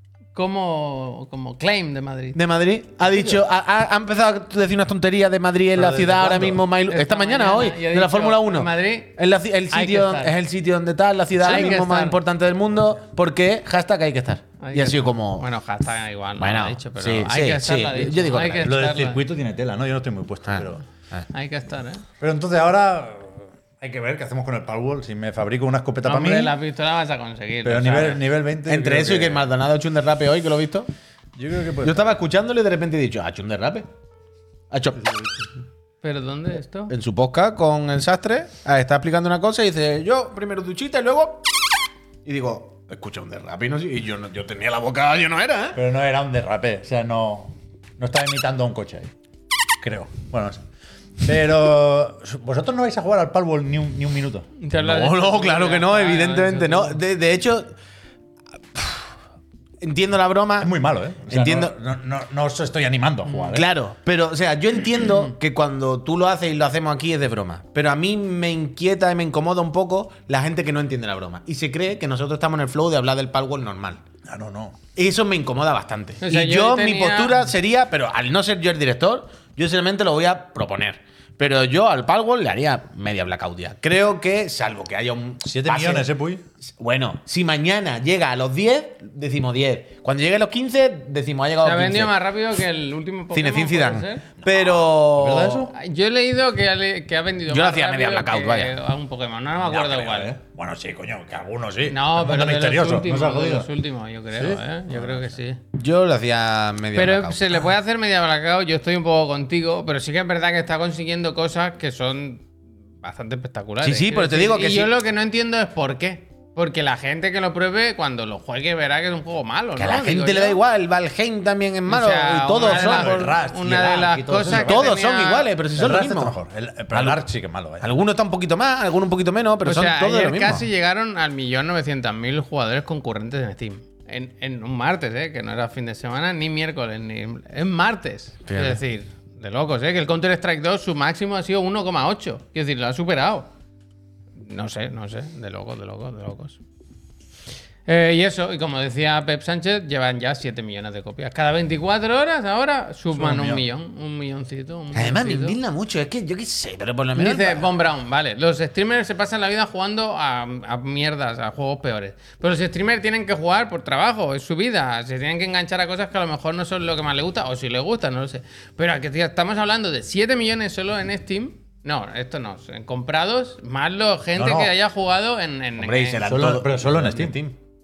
como, como claim de Madrid. De Madrid. Ha dicho, ha, ha- ha empezado a decir unas tonterías de Madrid en ¿Pero la desde ciudad ahora cuándo? mismo. Mailu- esta, Esta mañana, mañana, hoy, y ha de la dicho, Fórmula 1. Madrid, Es la ci- el hay sitio, que estar. es el sitio donde está, la ciudad Hay ahora que mismo más estar. importante del mundo. Porque hashtag hay que estar. Hay y ha que sido estar. como. Bueno, hashtag igual, no Bueno, lo he dicho, pero sí, hay sí, que estar. sí. lo ha dicho. Yo digo hay claim. que Lo del estarla. circuito tiene tela, ¿no? Yo no estoy muy puesto. Ah, Pero, ah. Hay que estar, ¿eh? pero entonces ahora eh, hay que ver qué hacemos con el Powerwall. Si me fabrico una escopeta para mí. Hombre, la pistola vas a conseguir. Pero lo nivel, sabes. nivel 20. yo Entre creo eso y que el Maldonado ha hecho un derrape hoy, que lo he visto. Pues Yo creo que puede Yo estaba escuchándolo y de repente he dicho, ha hecho un derrape. Ha hecho. ¿Pero dónde esto? En su podcast con el sastre, ah, está explicando una cosa y dice, yo primero duchita y luego. Y digo, escucha un derrape y no sé- Y yo, no- yo tenía la boca, yo no era, ¿eh? Pero no era un derrape. O sea, no, no estaba imitando a un coche ahí. Creo. Bueno, no sé. Pero vosotros no vais a jugar al Powerwall ni un, ni un minuto. Ya lo has No, dicho no, tú, claro ya. que no, Ah, evidentemente eso no. tú. De, de hecho, entiendo la broma. Es muy malo, ¿eh? O sea, Entiendo. No, no, no- no os estoy animando a jugar. ¿eh? Claro, pero o sea, yo Mm. entiendo que cuando tú lo haces y lo hacemos aquí es de broma, pero a mí me inquieta y me incomoda un poco la gente que no entiende la broma y se cree que nosotros estamos en el flow de hablar del Palworld normal. Ah, no, no. Eso me incomoda bastante. O sea, y yo, yo mi tenía- postura sería, pero al no ser yo el director, yo simplemente lo voy a proponer. Pero yo al Palworld le haría media blackout. Creo que, salvo que haya un. 7 pase- millones, ¿eh, Puy? Bueno, si mañana llega a los 10, decimos 10. Cuando llegue a los 15, decimos ha llegado Se a ha los 15. vendido más rápido que el último Pokémon. Cinecin ¿puede Zidane. ser? Pero. ¿Verdad eso? Ay, Yo he leído que ha, le- que ha vendido Yo lo más hacía media rápido blackout, que vaya. a un Pokémon. No, me acuerdo creo, cuál. ¿eh? Bueno, sí, coño, que algunos sí. No, El mundo pero de los misterioso. últimos, No se ha de jodido. los últimos, yo creo, ¿eh? Yo creo que sí. Yo lo hacía media Pero blackout. se le puede hacer media blackout, yo estoy un poco contigo, pero sí que es verdad que está consiguiendo cosas que son bastante espectaculares. Sí, sí, pero te Quiero digo decir, que y yo sí. lo que no entiendo es por qué. Porque la gente que lo pruebe, cuando lo juegue, verá que es un juego malo. Que a ¿no? la Digo gente le yo. da igual, el Valheim también es malo, O sea, y todos una de son. las- El Rust y una el de Ark las y todo eso cosas es que malo. Todos son tenía- iguales, pero si El son lo Rust está mismo. mejor. El, pero el Arch sí que es malo, ¿eh? vaya. Algunos están un poquito más, algunos un poquito menos, pero o son sea, todos lo ayer mismo. casi llegaron al millón novecientos mil jugadores concurrentes en Steam. En, en un martes, ¿eh? que no era fin de semana, ni miércoles, ni. Es martes. Fíjate. Es decir, de locos, ¿eh? que el Counter-Strike 2 su máximo ha sido 1,8. Quiero decir, lo ha superado. No sé, no sé. De locos, de locos, de locos. Eh, y eso, y como decía Pep Sánchez, llevan ya 7 millones de copias. Cada 24 horas ahora suman un un millón, un milloncito. Un Además, me milloncito. indigna mucho, es que yo qué sé, pero por lo menos. Dice Von Brown, vale, los streamers se pasan la vida jugando a, a mierdas, a juegos peores. Pero los streamers tienen que jugar por trabajo, es su vida. Se tienen que enganchar a cosas que a lo mejor no son lo que más le gusta, o si le gusta, no lo sé. Pero aquí tío, estamos hablando de 7 millones solo en Steam. No, esto no, en comprados, más los gente No, no. que haya jugado en. en- Hombre, y en- se la- Solo- todo- pero solo en Steam.